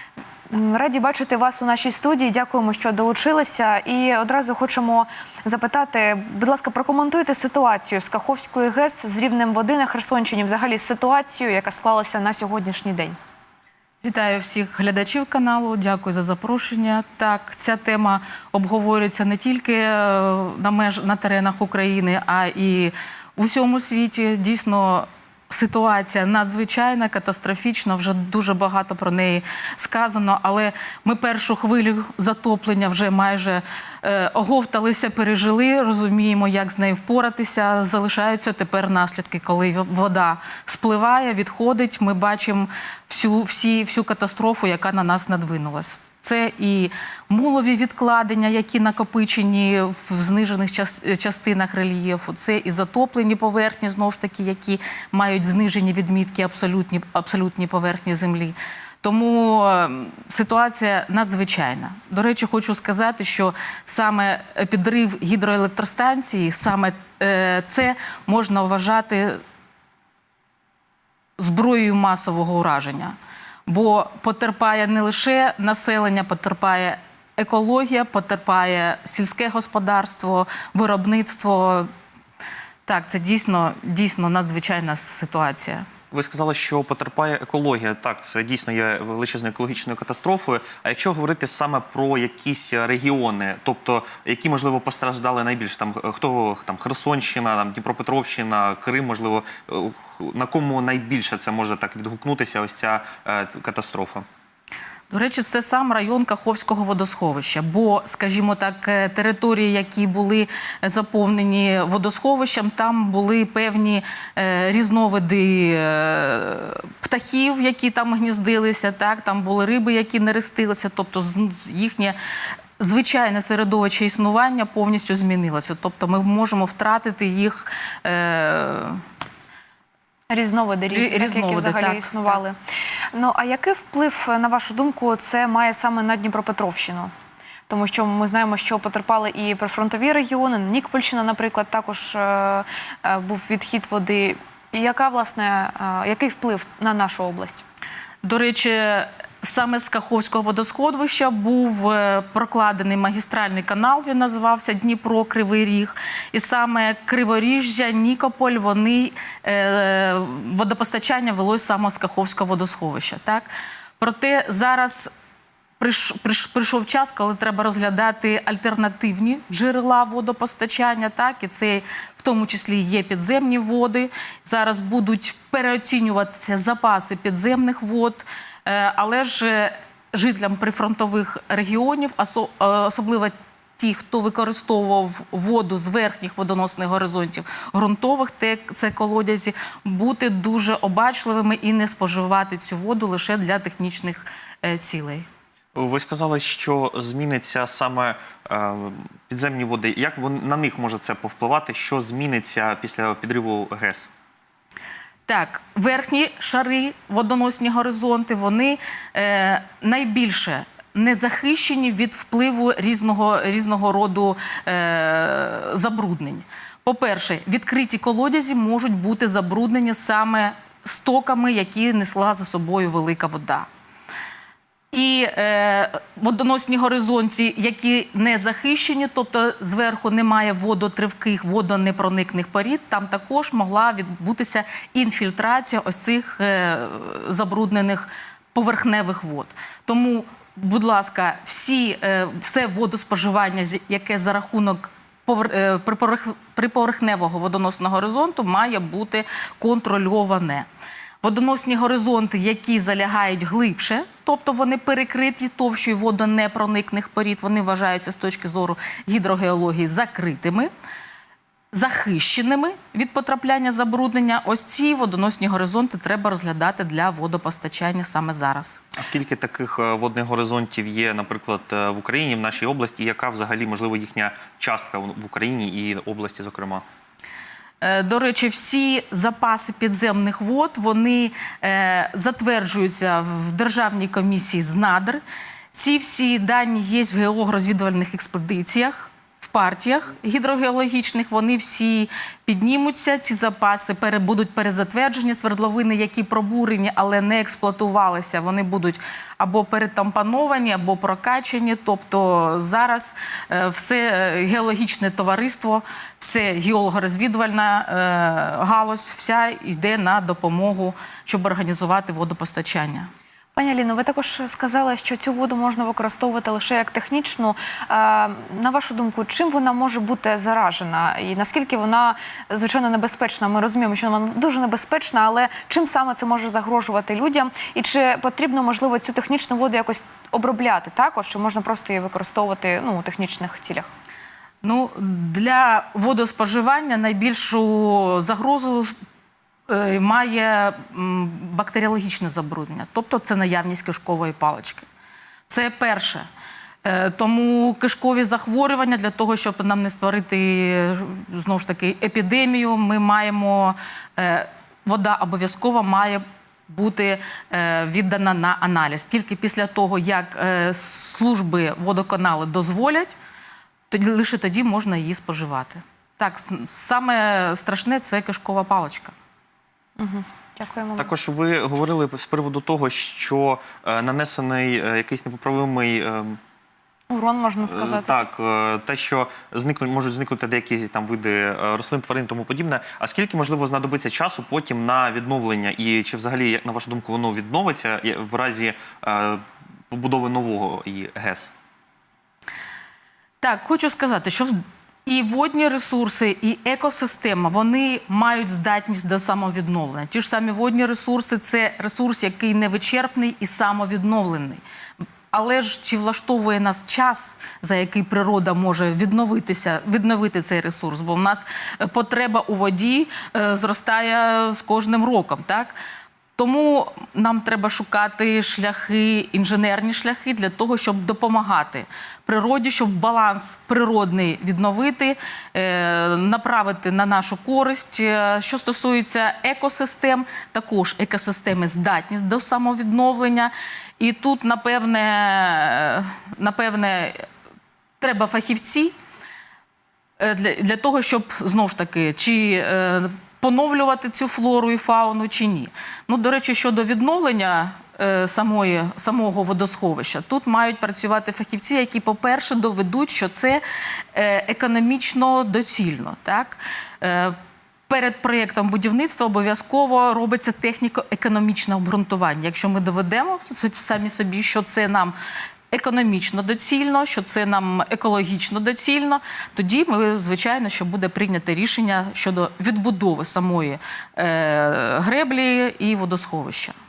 Раді бачити вас у нашій студії. Дякуємо, що долучилися. І одразу хочемо запитати, будь ласка, прокоментуйте ситуацію з Каховської ГЕС з рівнем води на Херсонщині, взагалі ситуацію, яка склалася на сьогоднішній день. Вітаю всіх глядачів каналу. Дякую за запрошення. Так, ця тема обговорюється не тільки е, на меж на теренах України, а і у всьому світі. Дійсно. Ситуація надзвичайна, катастрофічна. Вже дуже багато про неї сказано. Але ми першу хвилю затоплення вже майже е, оговталися, пережили. Розуміємо, як з нею впоратися. Залишаються тепер наслідки, коли вода спливає, відходить. Ми бачимо всю, всі, всю катастрофу, яка на нас надвинулась. Це і мулові відкладення, які накопичені в знижених час- частинах рельєфу. Це і затоплені поверхні, знову ж таки, які мають знижені відмітки абсолютні, абсолютні поверхні землі. Тому е, ситуація надзвичайна. До речі, хочу сказати, що саме підрив гідроелектростанції, саме е, це можна вважати зброєю масового ураження. Бо потерпає не лише населення, потерпає екологія, потерпає сільське господарство, виробництво. Так, це дійсно, дійсно надзвичайна ситуація. Ви сказали, що потерпає екологія. Так, це дійсно є величезною екологічною катастрофою. А якщо говорити саме про якісь регіони, тобто які можливо постраждали найбільше, там хто там Херсонщина, там Дніпропетровщина, Крим, можливо, е, на кому найбільше це може так відгукнутися? Ось ця е, катастрофа. До речі, це сам район Каховського водосховища, бо, скажімо так, е, території, які були заповнені водосховищем, там були певні е, різновиди е, птахів, які там гніздилися, так, там були риби, які нерестилися, тобто їхнє. Звичайне середовище існування повністю змінилося. Тобто ми можемо втратити їх е, Різновиди різні, Різновиди, так, які взагалі так, існували. Ну а який вплив, на вашу думку, це має саме на Дніпропетровщину? Тому що ми знаємо, що потерпали і прифронтові регіони. Нікпольщина, наприклад, також е, е, був відхід води. І яка власне е, який вплив на нашу область? До речі, саме з Каховського водосховища був е, прокладений магістральний канал. Він називався Дніпро Кривий Ріг. І саме Криворіжжя, Нікополь, вони е, водопостачання велось саме з Каховського водосховища. Так? Проте зараз. Прийшов час, коли треба розглядати альтернативні джерела водопостачання, так і це в тому числі є підземні води. Зараз будуть переоцінюватися запаси підземних вод, але ж е, жителям прифронтових регіонів, е, особливо ті, хто використовував воду з верхніх водоносних горизонтів ґрунтових, це колодязі, бути дуже обачливими і не споживати цю воду лише для технічних е, цілей. Ви сказали, що зміниться саме е, підземні води. Як вон, на них може це повпливати? Що зміниться після підриву ГЕС? Так, верхні шари, водоносні горизонти, вони е, найбільше не захищені від впливу різного, різного роду е, забруднень. По-перше, відкриті колодязі можуть бути забруднені саме стоками, які несла за собою велика вода. І е, водоносні горизонти, які не захищені, тобто зверху немає водотривких, водонепроникних порід, там також могла відбутися інфільтрація ось цих е, забруднених поверхневих вод. Тому, будь ласка, всі, е, все водоспоживання, яке за рахунок е, приповерхневого водоносного горизонту, має бути контрольоване. Водоносні горизонти, які залягають глибше, тобто вони перекриті товщою водонепроникних порід, вони вважаються з точки зору гідрогеології закритими, захищеними від потрапляння забруднення. Ось ці водоносні горизонти треба розглядати для водопостачання саме зараз. А скільки таких е, водних горизонтів є, наприклад, е, в Україні, в нашій області, яка взагалі можливо їхня частка в Україні і області, зокрема? Е, До речі, всі запаси підземних вод вони е, затверджуються в Державній комісії з надр. Ці всі дані є в геологорозвідувальних експедиціях. Партіях гідрогеологічних вони всі піднімуться. Ці запаси будуть перезатверджені. Свердловини, які пробурені, але не експлуатувалися, вони будуть або перетампановані, або прокачані. Тобто зараз е, все е, геологічне товариство, все геологорозвідувальна е, галузь, вся йде на допомогу, щоб організувати водопостачання. Пані Аліно, ви також сказали, що цю воду можна використовувати лише як технічну. На вашу думку, чим вона може бути заражена, і наскільки вона звичайно небезпечна? Ми розуміємо, що вона дуже небезпечна, але чим саме це може загрожувати людям? І чи потрібно можливо цю технічну воду якось обробляти також? Чи можна просто її використовувати ну у технічних цілях? Ну, для водоспоживання найбільшу загрозу має бактеріологічне забруднення, тобто це наявність кишкової палички. Це перше. Е, Тому кишкові захворювання для того, щоб нам не створити е, знову ж таки епідемію, ми маємо е, вода обов'язково має бути е, віддана на аналіз. Тільки після того, як е, служби водоканали дозволять, лише тоді можна її споживати. Так, саме страшне це кишкова паличка. Угу. Дякуємо. Також ви говорили з приводу того, що е, нанесений е, якийсь непоправимий. е, Урон можна Е, сказати. Так, те, що зникнуть, можуть зникнути деякі там види рослин, тварин і тому подібне. А скільки можливо знадобиться часу потім на відновлення? І чи взагалі, на вашу думку, воно відновиться в разі побудови нового ГЕС? Так, хочу сказати, що і водні ресурси, і екосистема вони мають здатність до самовідновлення. Ті ж самі водні ресурси це ресурс, який невичерпний і самовідновлений. Але ж чи влаштовує нас час, за який природа може відновитися, відновити цей ресурс? Бо в нас е, потреба у воді е, зростає з кожним роком, так? Тому нам треба шукати шляхи, інженерні шляхи для того, щоб допомагати природі, щоб баланс природний відновити, е, направити на нашу користь. Е, Що стосується екосистем, також екосистеми здатні до самовідновлення. І тут, напевне, е, напевне, треба фахівці для, того, щоб знов ж таки чи поновлювати цю флору і фауну, чи ні. Ну, до речі, щодо відновлення е, самої, самого водосховища, тут мають працювати фахівці, які, по-перше, доведуть, що це е, економічно доцільно. Так? Е, Перед проєктом будівництва обов'язково робиться техніко-економічне обґрунтування. Якщо ми доведемо самі собі, що це нам економічно доцільно, що це нам екологічно доцільно, тоді ми, звичайно, що буде прийняте рішення щодо відбудови самої е, греблі і водосховища.